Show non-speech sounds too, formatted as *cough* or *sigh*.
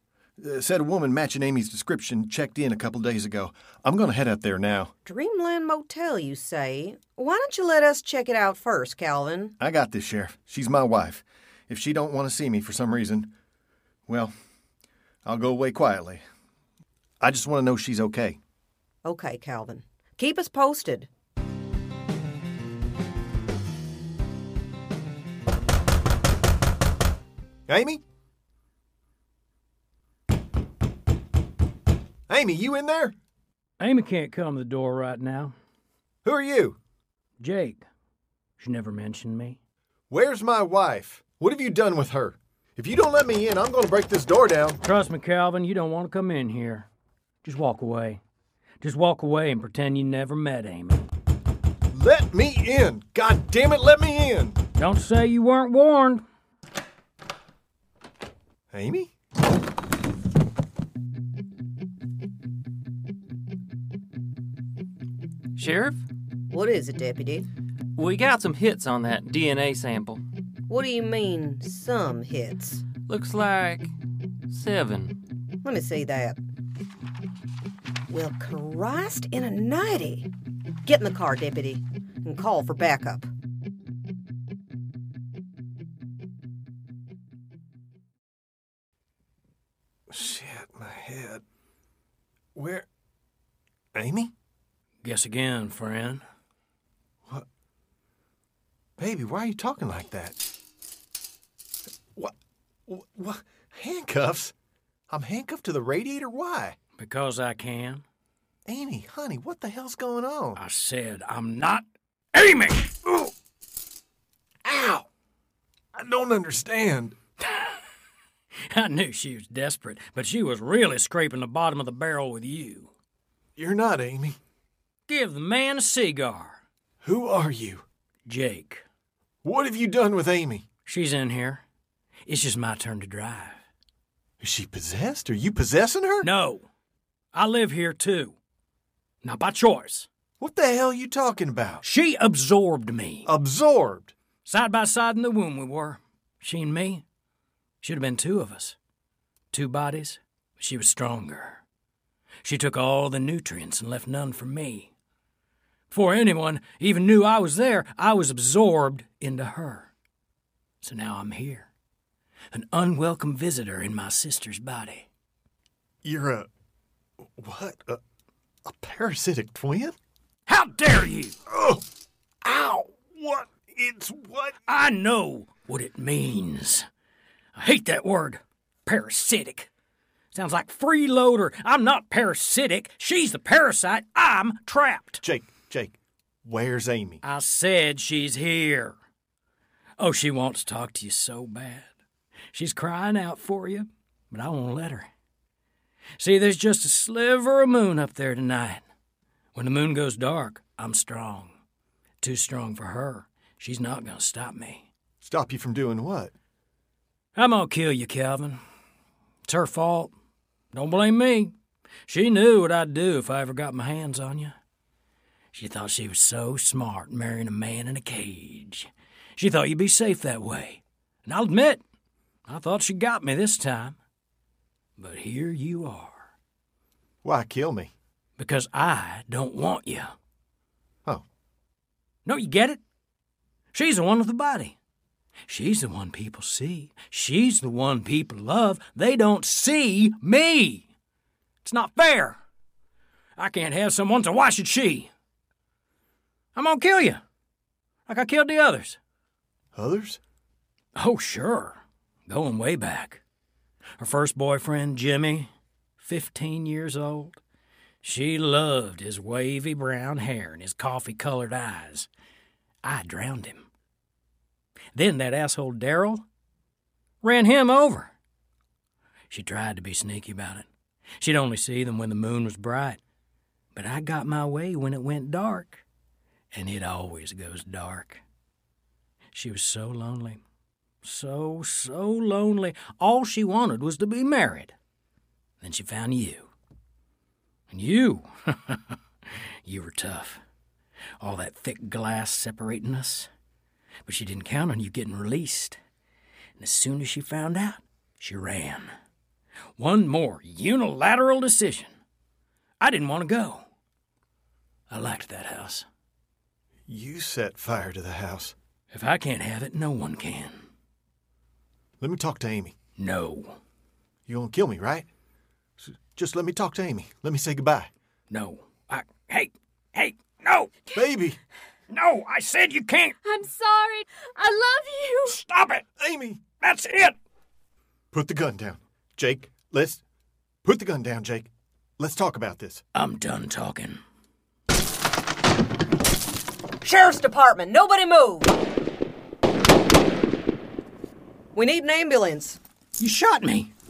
Uh, said a woman matching Amy's description checked in a couple days ago. I'm going to head out there now. Dreamland Motel, you say? Why don't you let us check it out first, Calvin? I got this, Sheriff. She's my wife. If she don't want to see me for some reason, well, I'll go away quietly. I just want to know she's okay. Okay, Calvin. Keep us posted. Amy? Amy, you in there? Amy can't come to the door right now. Who are you? Jake. She never mentioned me. Where's my wife? What have you done with her? If you don't let me in, I'm going to break this door down. Trust me, Calvin, you don't want to come in here. Just walk away. Just walk away and pretend you never met Amy. Let me in! God damn it, let me in! Don't say you weren't warned. Amy? Sheriff? What is it, Deputy? We got some hits on that DNA sample. What do you mean, some hits? Looks like seven. Let me see that. Well, Christ in a 90. Get in the car, deputy, and call for backup. Shit, my head. Where. Amy? Guess again, friend. What? Baby, why are you talking like that? What? What? Handcuffs? I'm handcuffed to the radiator? Why? Because I can. Amy, honey, what the hell's going on? I said I'm not Amy! Ooh. Ow! I don't understand. *laughs* I knew she was desperate, but she was really scraping the bottom of the barrel with you. You're not Amy. Give the man a cigar. Who are you? Jake. What have you done with Amy? She's in here. It's just my turn to drive. Is she possessed? Are you possessing her? No. I live here too. Not by choice. What the hell are you talking about? She absorbed me. Absorbed? Side by side in the womb we were. She and me. Should have been two of us. Two bodies, but she was stronger. She took all the nutrients and left none for me. Before anyone even knew I was there, I was absorbed into her. So now I'm here, an unwelcome visitor in my sister's body. You're a. What? A, a parasitic twin? How dare you! Oh! Ow! What? It's what? I know what it means. I hate that word, parasitic. Sounds like freeloader. I'm not parasitic. She's the parasite. I'm trapped. Jake, Jake, where's Amy? I said she's here. Oh, she wants to talk to you so bad. She's crying out for you, but I won't let her. See, there's just a sliver of moon up there tonight. When the moon goes dark, I'm strong. Too strong for her. She's not going to stop me. Stop you from doing what? I'm going to kill you, Calvin. It's her fault. Don't blame me. She knew what I'd do if I ever got my hands on you. She thought she was so smart marrying a man in a cage. She thought you'd be safe that way. And I'll admit, I thought she got me this time. But here you are. Why kill me? Because I don't want you. Oh. No, you get it? She's the one with the body. She's the one people see. She's the one people love. They don't see me. It's not fair. I can't have someone, so why should she? I'm gonna kill you. Like I killed the others. Others? Oh, sure. Going way back. Her first boyfriend, Jimmy, 15 years old. She loved his wavy brown hair and his coffee colored eyes. I drowned him. Then that asshole Daryl ran him over. She tried to be sneaky about it. She'd only see them when the moon was bright. But I got my way when it went dark. And it always goes dark. She was so lonely. So, so lonely. All she wanted was to be married. Then she found you. And you, *laughs* you were tough. All that thick glass separating us but she didn't count on you getting released. And as soon as she found out, she ran. One more unilateral decision. I didn't want to go. I liked that house. You set fire to the house. If I can't have it, no one can. Let me talk to Amy. No. You won't kill me, right? Just let me talk to Amy. Let me say goodbye. No. I. Hey! Hey! No! Baby! No, I said you can't. I'm sorry. I love you. Stop it. Amy. That's it. Put the gun down. Jake, let's. Put the gun down, Jake. Let's talk about this. I'm done talking. Sheriff's Department, nobody move. We need an ambulance. You shot me.